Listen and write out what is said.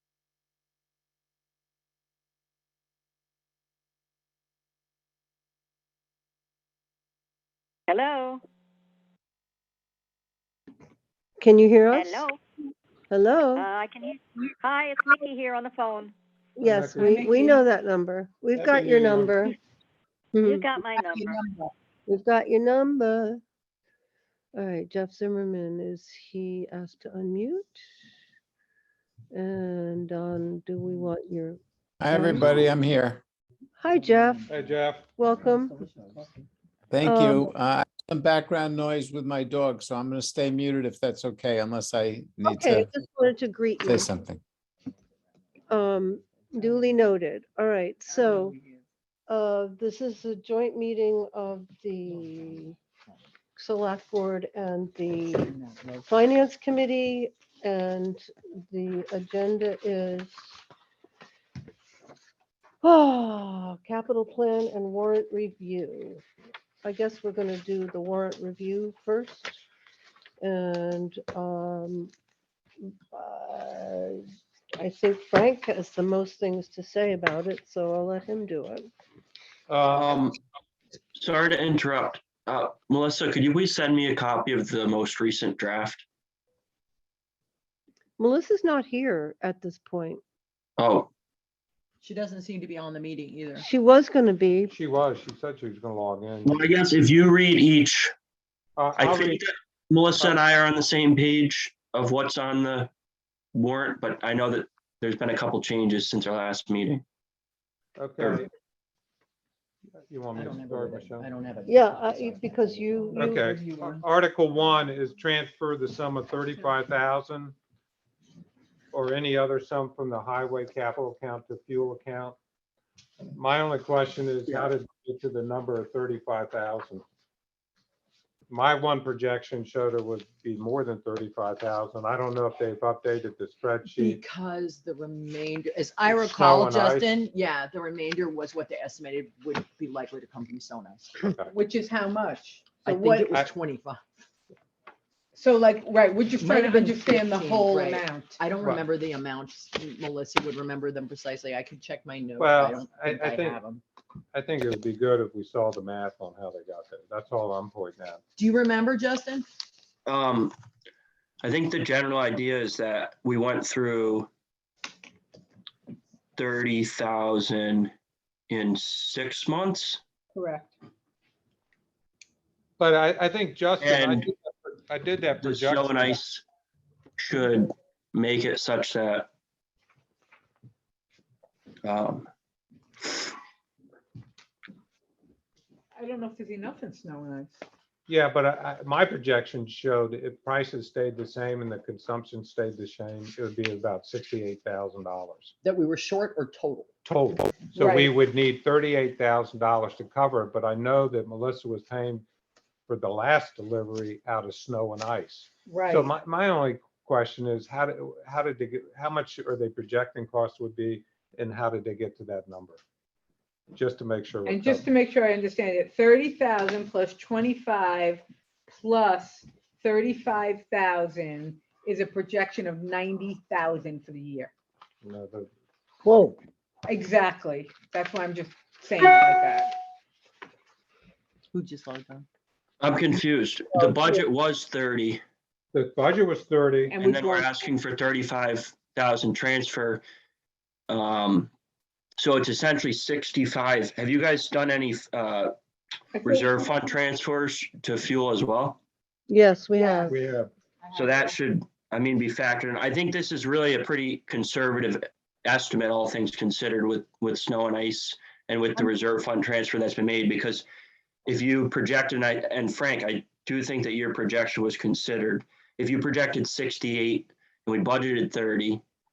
Hello. Can you hear us? Hello. Uh, Hello? I can hear. Hi, it's Mickey here on the phone. Yes, Rebecca. we, we know that number. We've Happy got New your Year. number. You Mhm. got my number. We've got your number. All right, Jeff Zimmerman, is he asked to unmute? And Don, do we want your, Hi, everybody. I'm here. hi Jeff, Hey, Jeff. welcome. Thank Um, you. Uh, I have Some background noise with my dog, so I'm going to stay muted if that's okay, unless I need Okay, to just wanted to greet say you. something. Um, duly noted. All right, so uh, this is a joint meeting of the Select Board and the Finance Committee, and the agenda is oh, capital plan and warrant review. I guess we're gonna do the warrant review first. And um, uh, I I think Frank has the most things to say about it, so I'll let him do it. Um, sorry to interrupt. Uh, Melissa, could you please send me a copy of the most recent draft? Melissa's not here at this point. Oh, She doesn't seem to be on the meeting either. She was gonna be, She was, she said she was gonna log in. well, I guess if you read each, Uh, I I'll think read- that Melissa and I are on the same page of what's on the warrant, but I know that there's been a couple changes since our last meeting. Okay. You want I me don't to have it start, with it. I Michelle? don't have it. yeah, I- because you. you- Okay, Ar- Article one is transfer the sum of thirty-five thousand or any other sum from the highway capital account to fuel account. My only question is how did you get to the number of thirty-five thousand? My one projection showed it would be more than thirty-five thousand. I don't know if they've updated the spreadsheet. Because the remainder, as I Snow recall, and ice. Justin, yeah, the remainder was what they estimated would be likely to come from Sonos. Okay. Which is how much? I So think what, it was I- twenty-five. so like, right, we're just Might trying have to been understand the 15, whole right. amount. I don't Right. remember the amounts. Melissa would remember them precisely. I could check my notes. but Well, I don't I- I think- have 'em. I think it would be good if we saw the math on how they got there. That's all I'm pointing out. Do you remember, Justin? Um, I think the general idea is that we went through thirty thousand in six months. Correct. But I, I think Justin, I And did that- I did that the snow and projection. ice should make it such that um, I don't know if there's enough in snow and ice. Yeah, but I, I- my projection showed if prices stayed the same and the consumption stayed the same, it would be about sixty-eight thousand dollars That we were short or total? total. So we Right. would need thirty-eight thousand dollars to cover it, but I know that Melissa was paying for the last delivery out of snow and ice. Right. So my, my only question is, how did, how did they get, how much are they projecting costs would be and how did they get to that number? Just to make sure. we're And just to covered. make sure I understand it, thirty thousand plus twenty-five plus thirty-five thousand is a projection of ninety thousand for the year. No, the- Whoa. Exactly. That's why I'm just saying it like that. Who just logged on? I'm confused. The Oh, budget was 30 The budget was thirty. And and then we we're won't, asking for 35,000 transfer. Um, So it's essentially 65. Have you guys done any uh, reserve fund transfers to fuel as well? Yes, we have. We have, So that should, I mean, be factored in. I think this is really a pretty conservative estimate, all things considered with, with snow and ice and with the reserve fund transfer that's been made, because if you project, and I, and Frank, I do think that your projection was considered. If you projected sixty-eight and we budgeted thirty,